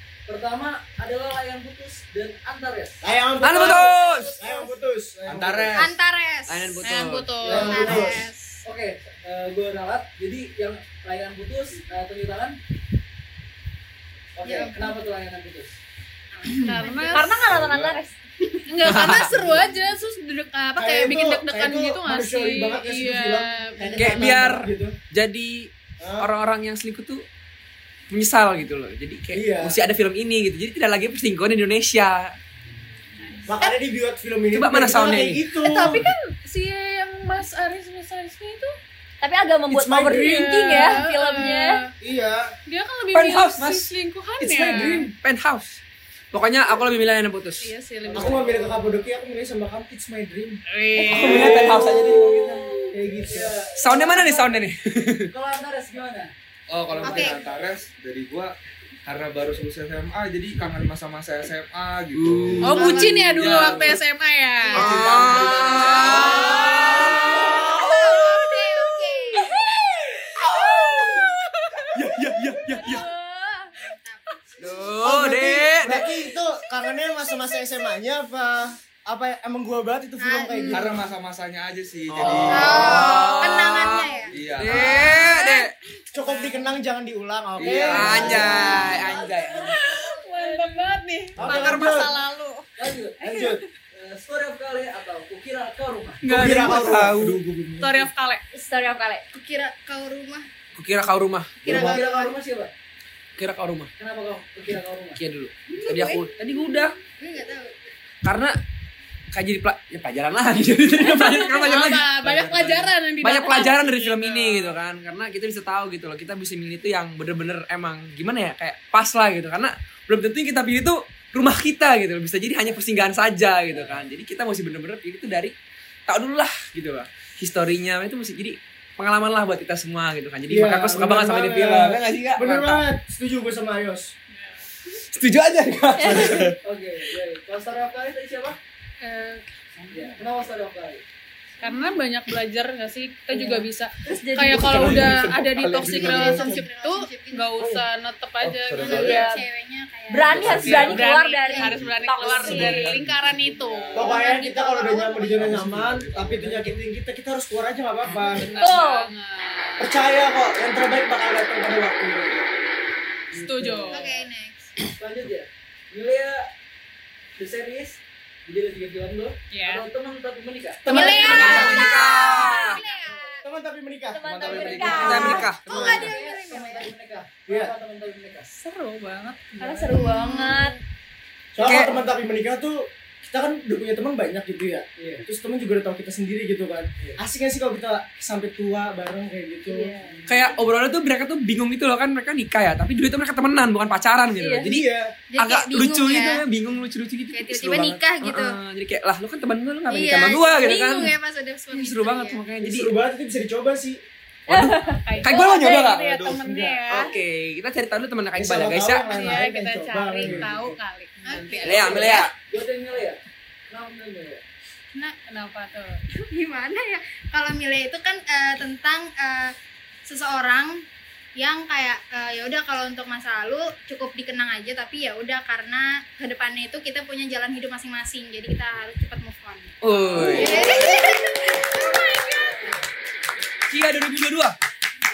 Pertama adalah layang putus dan Antares. Layangan putus. Layangan putus. Layangan putus. Antares. Antares. Layangan putus. Layangan putus. Layangan putus. putus. Oke, eh, gue ralat. Jadi yang layangan putus, eh, tunjuk tangan. Oke, Ya. kenapa tuh layangan putus? Karena Karena nggak nonton kan? Antares. Enggak, karena seru aja terus duduk apa kayak, Kayak bikin itu- deg-degan kayak itu gitu nggak manusiawi sih? banget ya, Iya. sebelum film. Kayak biar Gitu. jadi orang-orang yang selingkuh tuh menyesal gitu loh. Jadi kayak Iya. mesti ada film ini gitu. Jadi tidak lagi perselingkuhan di Indonesia. Makanya dibuat film ini. Coba biar mana kita soundnya kayak ini? Gitu. Eh, tapi kan si yang Mas Aris Mas Arisnya itu Tapi agak membuat It's my overthinking ya eh, filmnya. Iya. Dia kan lebih milih Penthouse, si Mas. selingkuhan It's ya. my dream. Penthouse. Pokoknya aku lebih milih yang putus. Iya sih lebih. Aku nggak milih ke Kapodoki, aku milih sama kamu. It's my dream. Aku milih penthouse aja deh. kalau gitu. Kayak gitu. Iya. Soundnya mana nih soundnya nih? Kalau Antares gimana? Oh kalau Oke. Mungkin Antares dari gua karena baru lulus SMA jadi kangen masa-masa SMA gitu. Oh bucin ya dulu Iya. waktu SMA ya. Iya. Oke, oke. Duh, Oh, berarti- Oh, dek. Berarti itu kangennya masa-masa SMA-nya apa? Apa emang gua banget itu film kayak gitu? Karena masa-masanya aja sih jadi Oh, kenangannya ya. iya. Dek, dek. Cukup dikenang jangan diulang, oke? Iya. Anjay, anjay. Mantap banget nih. Oke, Bakar lanjut. masa lalu. Lanjut. Lanjut. Eh, story of Kale atau Kukira Kau Rumah. Enggak Kukira kau rumah. Story of Kale. Story of Kale. Kira kau rumah. Kukira kau rumah. Kukira Kau Rumah siapa? Kukira kau rumah. Kenapa kau Kukira Kau Rumah? Kia dulu. Tadi aku tadi gua udah Ini enggak tahu. karena kayak jadi pela- ya, pelajaran lagi. Jadi jadi pelajaran karena pelajaran lagi. Apa, banyak pelajaran yang didapat. Banyak pelajaran dari film ini gitu kan. Karena kita bisa tahu gitu loh. Kita bisa milih tuh yang bener-bener emang gimana ya kayak pas lah gitu. Karena belum tentu yang kita pilih tuh rumah kita gitu loh. Bisa jadi hanya persinggahan saja gitu kan. Jadi kita mesti bener-bener pilih tuh dari tahu dulu lah gitu loh. Historinya itu mesti jadi pengalaman lah buat kita semua gitu kan. Jadi Iya, makanya aku suka bener banget sama ini banget. film. Ya nggak sih, Kak? Bener Mantap. banget, setuju gue sama Ayos. Setuju aja Kak. Oke, baik. Kalau story of Kale tadi siapa? Eh, Ya, kenapa story of Kale? karena banyak belajar nggak sih kita juga bisa Iya. Terus jadi kayak kalau udah ada di Kalian toxic juga. relationship itu Relationship itu. nggak usah netep Oh, sorry, aja gitu. sorry. Iya. Ceweknya kayak berani harus berani keluar dari harus Iya, berani keluar toxic. gitu. dari lingkaran itu. Pokoknya kita kalau udah nyaman di zona nyaman, tapi itu nyakitin kita, kita harus keluar aja gak apa-apa. Benar Betul. banget. Percaya kok, yang terbaik bakal datang pada waktunya. Setuju. Oke, next. Lanjut ya. Milea The Series. Jadi ada tiga film tuh. Ya. Atau teman tapi menikah. Teman Iya. Menikah. Teman tapi menikah. Teman tapi Kita menikah. menikah. Oh, enggak ada Nah. yang Yes, teman tapi menikah. Iya. Kenapa teman tapi menikah? Seru banget. Karena seru banget. Soalnya Kayak- kalau teman tapi menikah tuh kita kan udah punya teman banyak gitu ya. Iya. Terus teman juga udah tahu kita sendiri gitu kan. Iya. Asik gak sih kalau kita sampai tua bareng kayak gitu. Iya. kayak obrolannya tuh mereka tuh bingung gitu loh kan mereka nikah ya tapi dulu itu mereka temenan bukan pacaran gitu loh. Jadi jadi ya, Dia agak kayak bingung lucu ya. gitu ya bingung lucu-lucu gitu Kayak Seru tiba-tiba banget. nikah gitu. Heeh, jadi kayak lah lu kan temen gue lu ngapain Iya, nikah sama gua gitu kan bingung ya pas udah suami Ini seru istri banget ya. makanya jadi jadi seru banget itu bisa dicoba sih. Kayak gua lo nyoba nggak? Gitu ya, temennya ya. oke kita cari tahu dulu temen kayak Siapa gimana guys tahu ya yang lain-lain Iya, pengen kita coba cari gitu. tahu kali. Nanti. Milea Milea Gue tuh Milea. ya? Kenapa ya? tuh Milea? Nah, kenapa tuh? gimana ya kalau milih itu kan eh, tentang eh, seseorang yang kayak eh, ya udah kalau untuk masa lalu cukup dikenang aja tapi ya udah karena kedepannya itu kita punya jalan hidup masing-masing jadi kita harus cepat move on Uy. Kia 2022